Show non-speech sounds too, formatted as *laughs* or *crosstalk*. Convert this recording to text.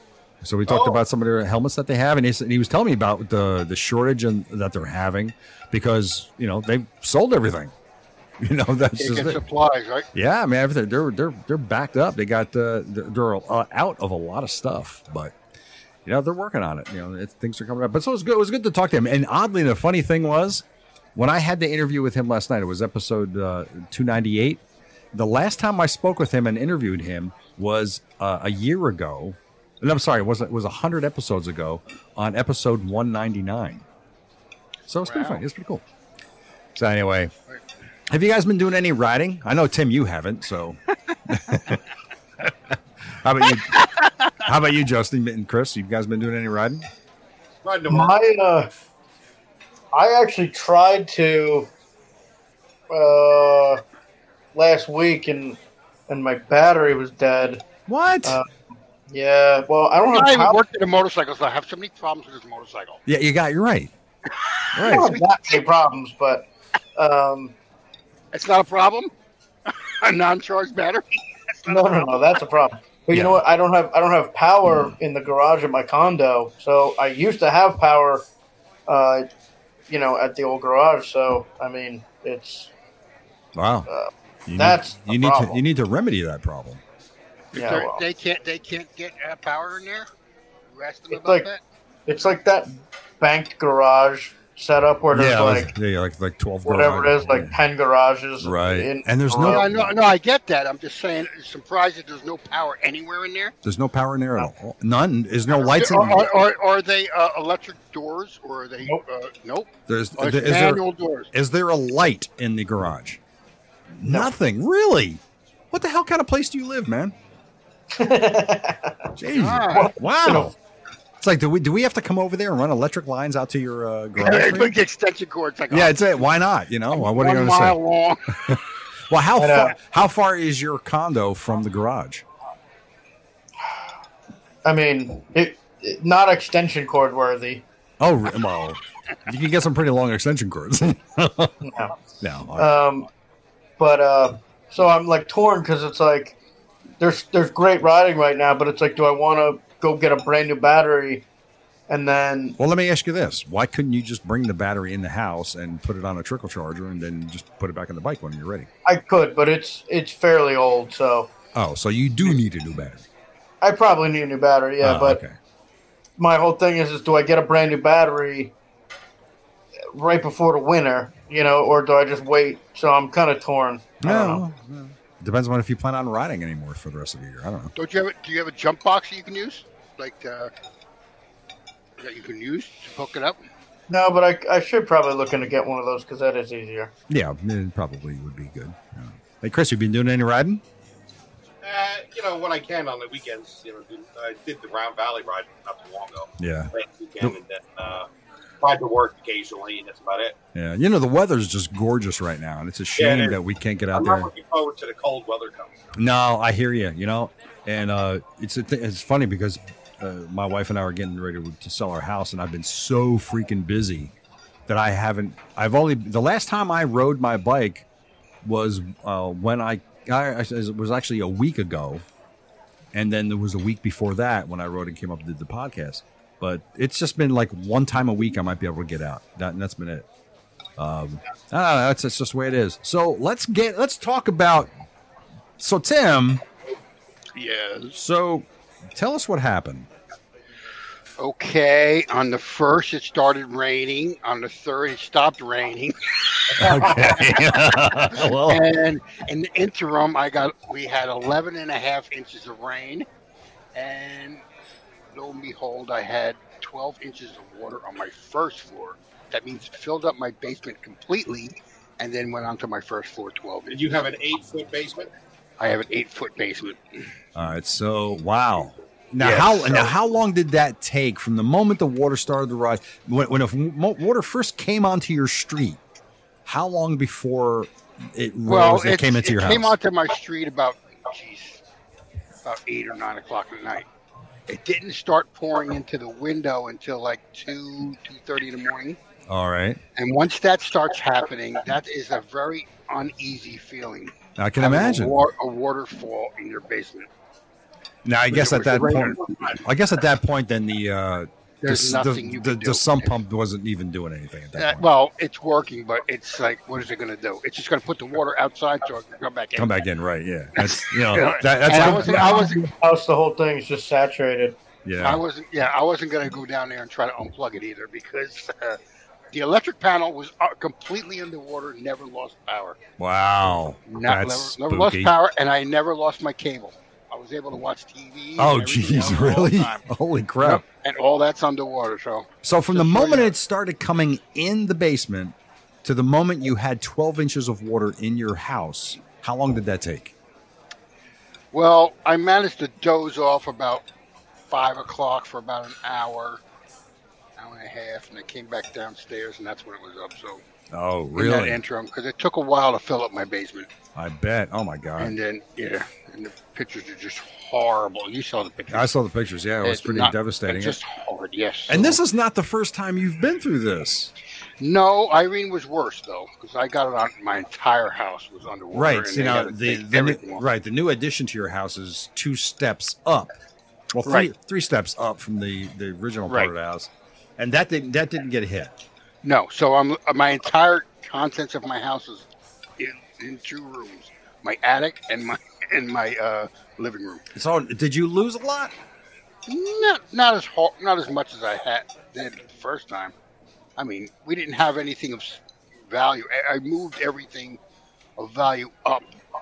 So we talked Oh. about some of their helmets that they have, and he, s- and he was telling me about the the shortage and that they're having because you know they've sold everything. *laughs* You know that's Can't just get it. supplies, right? yeah. I mean, everything they're they're they're backed up. They got uh, they're, they're uh, out of a lot of stuff, but you know they're working on it. You know it, things are coming up, but so it was good. It was good to talk to him. And oddly, the funny thing was when I had the interview with him last night. It was episode uh, two ninety eight. The last time I spoke with him and interviewed him was uh, a year ago. And I'm sorry, it was it was hundred episodes ago on episode one ninety nine. So it's pretty Wow. fun. It's pretty cool. So anyway, have you guys been doing any riding? I know Tim, you haven't. *laughs* So how about you? How about you, Justin and Chris? You guys been doing any riding? Riding to work. My, uh, I actually tried to uh, last week, and and my battery was dead. What? Uh, Yeah, well, I don't I have haven't power. worked in a motorcycle, so I have so many problems with this motorcycle. yeah, you got. You're right. I don't Right. have that many problems, but um, It's not a problem. *laughs* a non-charged battery. That's not no, a no, problem. no, that's a problem. But you Yeah. know what? I don't have I don't have power in the garage at my condo. So I used to have power, uh, you know, at the old garage. So I mean, it's Wow. You Uh, that's need, the you need to problem. you need to remedy that problem. yeah, They're- well. They can't. They can't get uh, power in there. You ask them It's about like- that. It's like that banked garage setup where there's yeah, like yeah, like like twelve. whatever it garage- is, like ten garages. Right. in- And there's No, no- I know. No, I get that. I'm just saying, it's surprised that there's no power anywhere in there. There's no power in there at uh, all. None. There's no lights in Are, there. are, are, are they uh, electric doors, or are they? Nope. Uh, nope. There's Or is it's there manual doors. is there a light in the garage? Nothing really. What the hell kind of place do you live, *laughs* man? Jeez. Ah. Wow. It's like, do we do we have to come over there and run electric lines out to your uh, *laughs* garage? for you? Big extension cords. Like yeah, it's it. Why not? You know, what are you going to one mile say? long. *laughs* Well, how And, uh, far how far is your condo from the garage? I mean, it, it- not extension cord worthy. Oh, re- well, you can get some pretty long extension cords. *laughs* No. no, Um, but uh, so I'm like torn because it's like there's there's great riding right now, but it's like, do I want to go get a brand new battery and then Well, let me ask you this: Why couldn't you just bring the battery in the house and put it on a trickle charger, and then just put it back on the bike when you're ready? I could, but it's it's fairly old, so Oh, so you do need a new battery. I probably need a new battery. Yeah, Oh, but okay. my whole thing is is do I get a brand new battery right before the winter, you know, or do I just wait? So I'm kind of torn. I don't know. no, no. depends on if you plan on riding anymore for the rest of the year. I don't know. Don't you have? a- Do you have a jump box that you can use? Like uh, that you can use to hook it up. No, but I, I should probably look into get one of those because that is easier. Yeah, it probably would be good. Yeah. Hey, Chris, you been doing any riding? Uh, you know, when I can on the weekends, you know, do- I did the Round Valley ride not too long ago. Yeah, Last weekend, and then uh, ride to work occasionally, and that's about it. yeah. You know the weather's just gorgeous right now, and it's a Yeah, it shame is. that we can't get I'm out not there. looking forward to the cold weather coming. No, I hear you. You know, and uh, it's a th- it's funny because uh, my wife and I are getting ready to sell our house, and I've been so freaking busy that I haven't. I've only the last time I rode my bike was uh, when I, I it was actually a week ago, and then there was a week before that when I rode and came up and did the podcast. But it's just been like one time a week I might be able to get out. That, and that's been it. Um, I don't know, that's, that's just the way it is. So let's get let's talk about. So Tim, Yes. so, tell us what *laughs* happened. Okay. On the first, it started raining. On the third, it stopped raining. Okay. *laughs* well, and in the interim i got we had 11 and a half inches of rain and lo and behold i had 12 inches of water on my first floor that means it filled up my basement completely and then went onto my first floor 12 And inches you have an eight foot basement. i have an eight foot basement all right. So, wow. Now, Yeah, how so- now how long did that take from the moment the water started to rise? When, when if mo- water first came onto your street, how long before it rose and it's- came into it your came house? onto my street about jeez, about eight or nine o'clock at night. It didn't start pouring into the window until like two two thirty in the morning. all right. And once that starts happening, that is a very uneasy feeling. I can having imagine. A, wa- a waterfall in your basement. now, I guess at that Right. point, I guess at that point, then the uh, There's the, nothing the, you the, can do. the sump pump wasn't even doing anything at that Uh, point. well, it's working, but it's like, what is it going to do? It's just going to put the water outside so it can come back in. Come back in, right? Yeah, that's you know *laughs* Yeah. that, that's And I how- wasn't, I wasn't, House, the whole thing is just saturated. I *laughs* yeah. wasn't, yeah, I wasn't going to go down there and try to unplug it either because uh, the electric panel was uh, completely underwater, never lost power. Wow, Not, that's never, never spooky. lost power, and I never lost my cable. I was able to watch TV. and Oh, everything jeez, else all the really? time. *laughs* Holy crap! And all that's underwater, so So from the Just so moment you know. it started coming in the basement to the moment you had 12 inches of water in your house, how long did that take? Well, I managed to doze off about five o'clock for about an hour, hour and a half, and I came back downstairs, and that's when it was up. So Oh, in that really? interim, because it took a while to fill up my basement, I bet. Oh my god! and then yeah, and the pictures are just horrible. You saw the pictures. I saw the pictures. Yeah, it was It's pretty not- devastating. It's just hard, yes. and this So- is not the first time you've been through this, no Irene was worse though, because I got it on my entire house was underwater. right? and You they had know, to the, take the everything new, off. right the new addition to your house is two steps up. Well, three Right. three steps up from the the original part Right. of the house, and that didn't that didn't get hit. No, so I'm uh, my entire contents of my house is in, in two rooms: my attic and my and my uh, living room. So did you lose a lot? Not not as ho- not as much as I had did the first time. I mean, we didn't have anything of s- value. I, I moved everything of value up